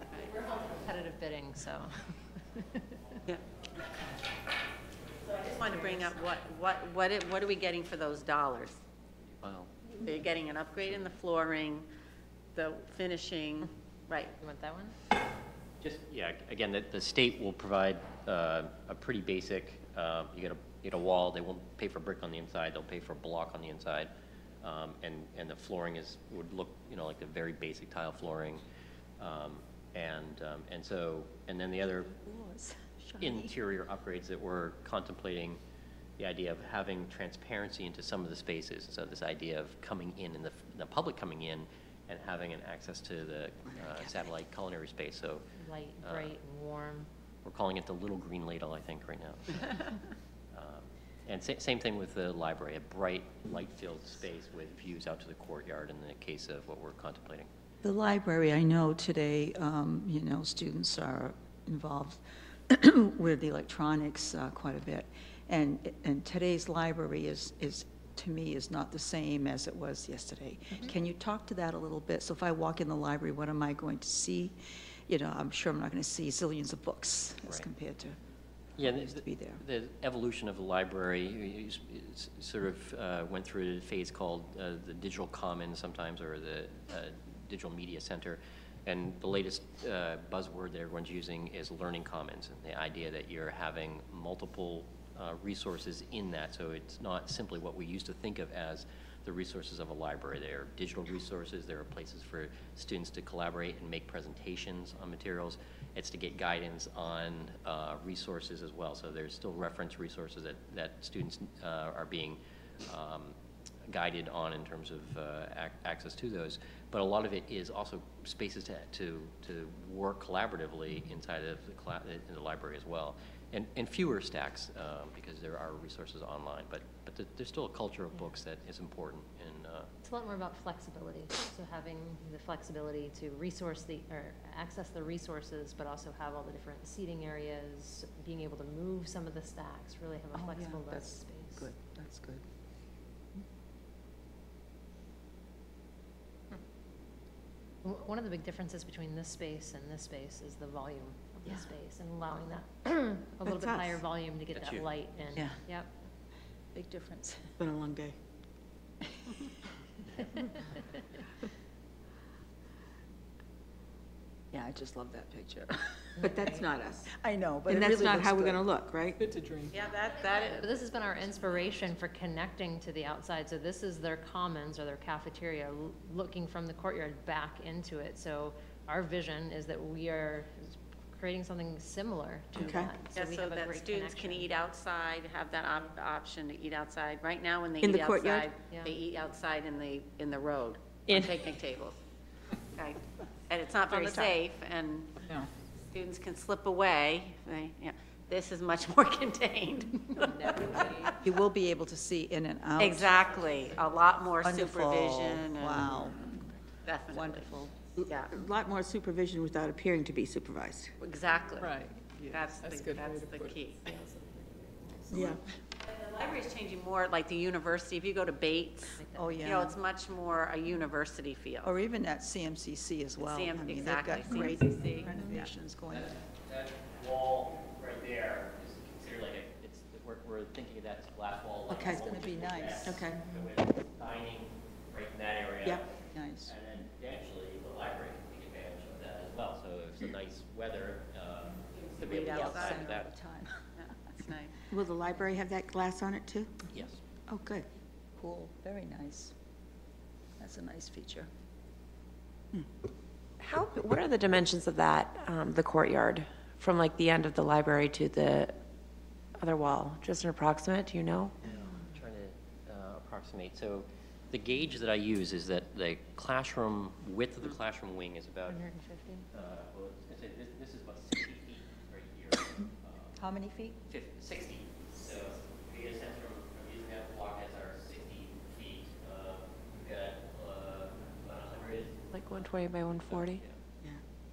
Competitive bidding, so. Yeah. I just want to bring up what, what, what, it- what are we getting for those dollars? Wow. So You're getting an upgrade in the flooring, the finishing, right. You want that one? Just, yeah, again, the, the state will provide uh, a pretty basic, uh, you get a, you get a wall, they won't pay for brick on the inside, they'll pay for block on the inside. Um, And, and the flooring is, would look, you know, like the very basic tile flooring. Um, And, um, and so, and then the other interior upgrades that we're contemplating, the idea of having transparency into some of the spaces. So this idea of coming in and the, the public coming in and having an access to the uh, satellite culinary space. So Light, Uh, bright, and warm. we're calling it the Little Green Ladle, I think, right now. Um, And sa- same thing with the library, a bright, light-filled space with views out to the courtyard in the case of what we're contemplating. The library, I know today, um, you know, students are involved with the electronics uh, quite a bit. And, and today's library is, is, to me, is not the same as it was yesterday. Mm-hmm. Can you talk to that a little bit? So if I walk in the library, what am I going to see? You know, I'm sure I'm not going to see zillions of books as Right. compared to, Yeah, that the- used to be there. The evolution of the library is- is- sort of uh, went through a phase called uh, the digital commons sometimes, or the uh, digital media center. And the latest uh, buzzword that everyone's using is learning commons, and the idea that you're having multiple uh, resources in that. So it's not simply what we used to think of as the resources of a library. There are digital resources, there are places for students to collaborate and make presentations on materials. It's to get guidance on uh, resources as well. So there's still reference resources that, that students uh, are being um, guided on in terms of uh, ac- access to those. But a lot of it is also spaces to, to, to work collaboratively inside of the, cla- in the library as well. And, and fewer stacks, um, because there are resources online, but, but there- there's still a culture of books that is important in, uh, It's a lot more about flexibility, so having the flexibility to resource the, or access the resources, but also have all the different seating areas, being able to move some of the stacks, really have a flexible learning space. Good, Oh, that's good. Hmm. W- One of the big differences between this space and this space is the volume of Yeah. the space, and allowing that, a little That's bit higher us. volume to get That's that you. light in. Yeah. Yep. big difference. It's been a long day. Yeah, I just love that picture. But that's not us. I know, but it And really that's looks good. not how we're gonna look, right? Yeah, that, that is. But this has been our inspiration for connecting to the outside, so this is their commons or their cafeteria, l- looking from the courtyard back into it. So our vision is that we are creating something similar to Okay. that. Yeah, we so have a that great students can connection. eat outside, have that op- option to eat outside. Right now, when they In the eat courtyard? outside, Yeah. they eat outside in the, in the road, on picnic tables. Right? And it's not very safe, and students can slip away. They, yeah. This is much more contained. You will be able to see in and out. Exactly, a lot more Wonderful. supervision and, Wow, definitely. wonderful. Yeah, A lot more supervision without appearing to be supervised. exactly. Right. yeah, That's the, that's a good way that's to the put it. key. Yeah. The library's changing more like the university, if you go to Bates. Oh, You know, yeah. it's much more a university feel. Or even at CMCC as well. I CM mean, they've got exactly, great CMCC. renovations going. That wall right there is considered like a, it's, we're, we're thinking of that as glass wall. like Okay. It's what gonna we be look at. nice. Okay. So we have Dining right in that area. Yeah. Nice. And then eventually, the library can take advantage of that as well. So if it's a nice weather, um, to be able to Read get outside. outside of that. Time. Yeah, That's nice. Will the library have that glass on it too? Yes. Oh, good. Cool, very nice. That's a nice feature. How, what are the dimensions of that, um, the courtyard, from like the end of the library to the other wall? Just an approximate, do you know? Trying to uh, approximate. So the gauge that I use is that the classroom, width of the classroom wing is about, 150? uh, well, it's- it's- this, this is about 60 feet right here. Um, How many feet? fif- 60. So we just have from, from using that block as our 60 feet, uh, we've got, uh, about 100. Like 120 by 140? Yeah. Yeah.